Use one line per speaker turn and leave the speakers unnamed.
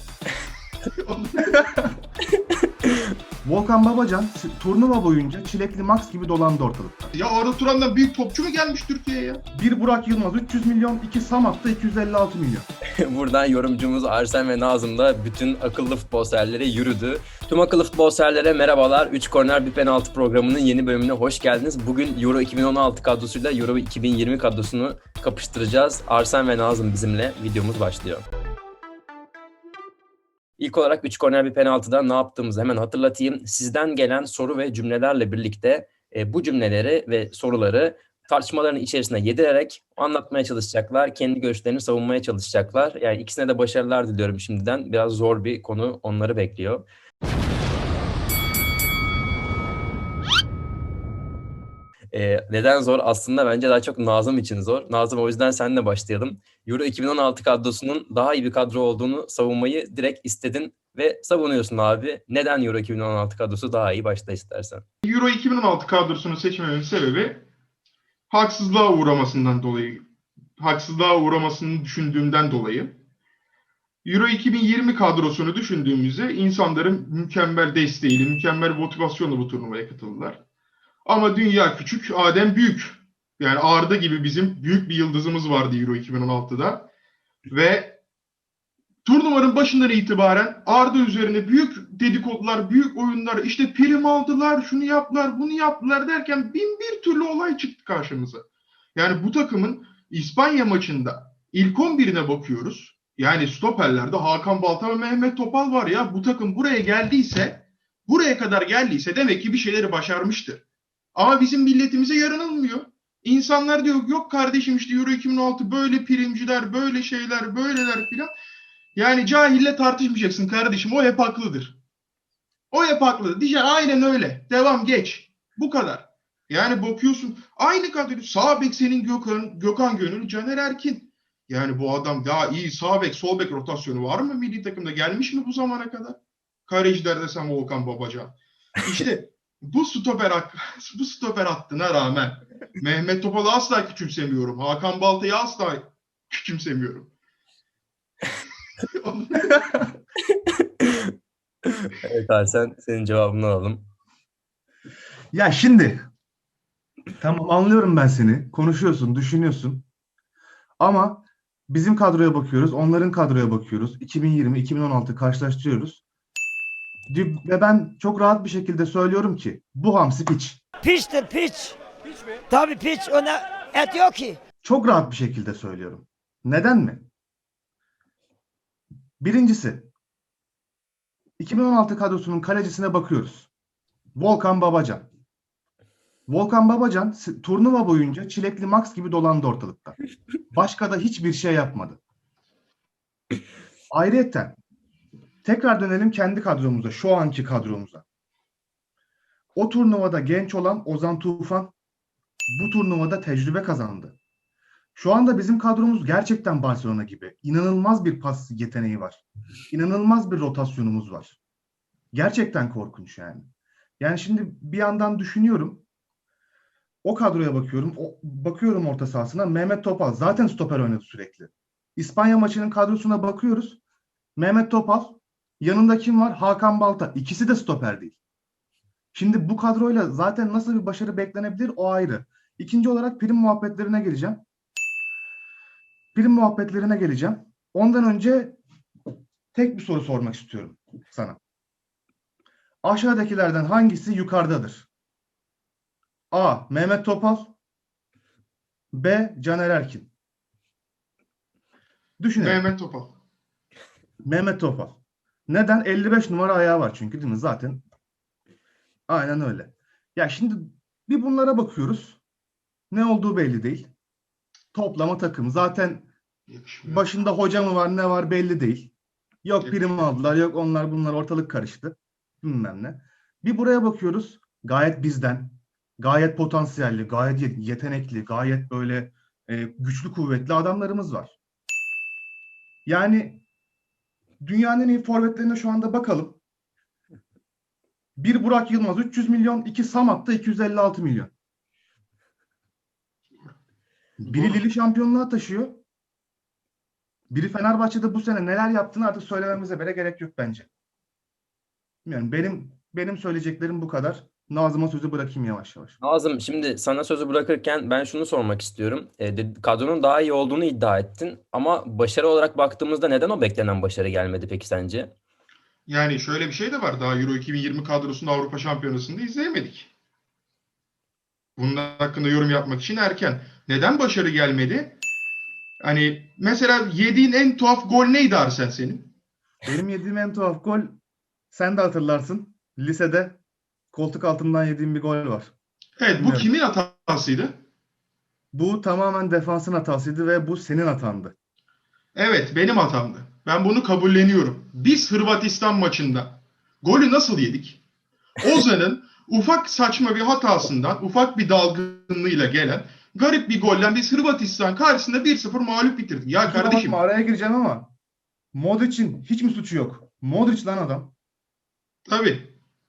Volkan Babacan turnuva boyunca çilekli Max gibi dolandı ortalıkta.
ya Arda Turan'dan büyük topçu mu gelmiş Türkiye'ye ya?
Bir Burak Yılmaz 300 milyon, iki Samat'ta 256 milyon.
Buradan yorumcumuz Arsen ve Nazım da bütün akıllı futbol severlere yürüdü. Tüm akıllı futbol severlere merhabalar. 3 korner bir penaltı programının yeni bölümüne hoş geldiniz. Bugün Euro 2016 kadrosuyla Euro 2020 kadrosunu kapıştıracağız. Arsen ve Nazım bizimle videomuz başlıyor. İlk olarak 3 korner bir penaltıda ne yaptığımızı hemen hatırlatayım. Sizden gelen soru ve cümlelerle birlikte e, bu cümleleri ve soruları tartışmaların içerisine yedirerek anlatmaya çalışacaklar. Kendi görüşlerini savunmaya çalışacaklar. Yani ikisine de başarılar diliyorum şimdiden. Biraz zor bir konu onları bekliyor. Ee, neden zor? Aslında bence daha çok Nazım için zor. Nazım o yüzden seninle başlayalım. Euro 2016 kadrosunun daha iyi bir kadro olduğunu savunmayı direkt istedin ve savunuyorsun abi. Neden Euro 2016 kadrosu daha iyi? Başla istersen.
Euro 2016 kadrosunu seçmememin sebebi haksızlığa uğramasından dolayı, haksızlığa uğramasını düşündüğümden dolayı. Euro 2020 kadrosunu düşündüğümüzde insanların mükemmel desteğiyle, mükemmel motivasyonla bu turnuvaya katıldılar. Ama dünya küçük, Adem büyük. Yani Arda gibi bizim büyük bir yıldızımız vardı Euro 2016'da. Ve turnuvanın başından itibaren Arda üzerine büyük dedikodular, büyük oyunlar, işte prim aldılar, şunu yaptılar, bunu yaptılar derken bin bir türlü olay çıktı karşımıza. Yani bu takımın İspanya maçında ilk 11'ine bakıyoruz. Yani stoperlerde Hakan Balta ve Mehmet Topal var ya. Bu takım buraya geldiyse, buraya kadar geldiyse demek ki bir şeyleri başarmıştır. Ama bizim milletimize yaranılmıyor. İnsanlar diyor yok kardeşim işte Euro 2016 böyle primciler, böyle şeyler, böyleler filan. Yani cahille tartışmayacaksın kardeşim. O hep haklıdır. O hep haklıdır. Diyeceksin aynen öyle. Devam geç. Bu kadar. Yani bakıyorsun aynı kadro. Sağ bek senin Gökhan, Gökhan Gönül, Caner Erkin. Yani bu adam daha iyi sağ bek, sol bek rotasyonu var mı milli takımda? Gelmiş mi bu zamana kadar? Kaleciler desem Volkan Babacan. İşte bu stoper bu stoper hattına rağmen Mehmet Topal'ı asla küçümsemiyorum. Hakan Balta'yı asla küçümsemiyorum.
Evet Arsen senin cevabını alalım.
Ya şimdi tamam anlıyorum ben seni. Konuşuyorsun, düşünüyorsun. Ama bizim kadroya bakıyoruz, onların kadroya bakıyoruz. 2020, 2016 karşılaştırıyoruz. Ve ben çok rahat bir şekilde söylüyorum ki bu hamsi piç.
Piçtir piç. Piç mi? Tabii piç. Ona et yok ki.
Çok rahat bir şekilde söylüyorum. Neden mi? Birincisi 2016 kadrosunun kalecisine bakıyoruz. Volkan Babacan. Volkan Babacan turnuva boyunca çilekli Max gibi dolandı ortalıkta. Başka da hiçbir şey yapmadı. Ayrıca tekrar dönelim kendi kadromuza, şu anki kadromuza. O turnuvada genç olan Ozan Tufan bu turnuvada tecrübe kazandı. Şu anda bizim kadromuz gerçekten Barcelona gibi. İnanılmaz bir pas yeteneği var. İnanılmaz bir rotasyonumuz var. Gerçekten korkunç yani. Yani şimdi bir yandan düşünüyorum. O kadroya bakıyorum. O, bakıyorum orta sahasına. Mehmet Topal zaten stoper oynadı sürekli. İspanya maçının kadrosuna bakıyoruz. Mehmet Topal. Yanında kim var? Hakan Balta. İkisi de stoper değil. Şimdi bu kadroyla zaten nasıl bir başarı beklenebilir o ayrı. İkinci olarak prim muhabbetlerine geleceğim. Prim muhabbetlerine geleceğim. Ondan önce tek bir soru sormak istiyorum sana. Aşağıdakilerden hangisi yukarıdadır? A. Mehmet Topal B. Caner Erkin Düşünelim.
Mehmet Topal.
Mehmet Topal. Neden? 55 numara ayağı var çünkü değil mi? Zaten aynen öyle. Ya şimdi bir bunlara bakıyoruz. Ne olduğu belli değil. Toplama takım. Zaten
Yakışmıyor.
başında hoca mı var ne var belli değil. Yok prim aldılar yok onlar bunlar ortalık karıştı. Bilmem ne. Bir buraya bakıyoruz. Gayet bizden. Gayet potansiyelli, gayet ye- yetenekli, gayet böyle e, güçlü kuvvetli adamlarımız var. Yani dünyanın en iyi forvetlerine şu anda bakalım. Bir Burak Yılmaz 300 milyon, iki Samat'ta 256 milyon. Biri Lille şampiyonluğa taşıyor. Biri Fenerbahçe'de bu sene neler yaptığını artık söylememize bile gerek yok bence. Yani benim benim söyleyeceklerim bu kadar. Nazım'a sözü bırakayım yavaş yavaş.
Nazım şimdi sana sözü bırakırken ben şunu sormak istiyorum. E, de- kadronun daha iyi olduğunu iddia ettin ama başarı olarak baktığımızda neden o beklenen başarı gelmedi peki sence?
Yani şöyle bir şey de var. Daha Euro 2020 kadrosunu Avrupa Şampiyonası'nda izleyemedik. Bunun hakkında yorum yapmak için erken. Neden başarı gelmedi? Hani mesela yediğin en tuhaf gol neydi Arsen senin?
Benim yediğim en tuhaf gol sen de hatırlarsın. Lisede koltuk altından yediğim bir gol var.
Evet bu kimin hatasıydı?
Bu tamamen defansın hatasıydı ve bu senin hatandı.
Evet benim hatamdı. Ben bunu kabulleniyorum. Biz Hırvatistan maçında golü nasıl yedik? Ozan'ın ufak saçma bir hatasından, ufak bir dalgınlığıyla gelen garip bir golden biz Hırvatistan karşısında 1-0 mağlup bitirdik. Ya
Kusura
kardeşim
bakma, araya gireceğim ama Modric'in hiç mi suçu yok? Modric lan adam.
tabii.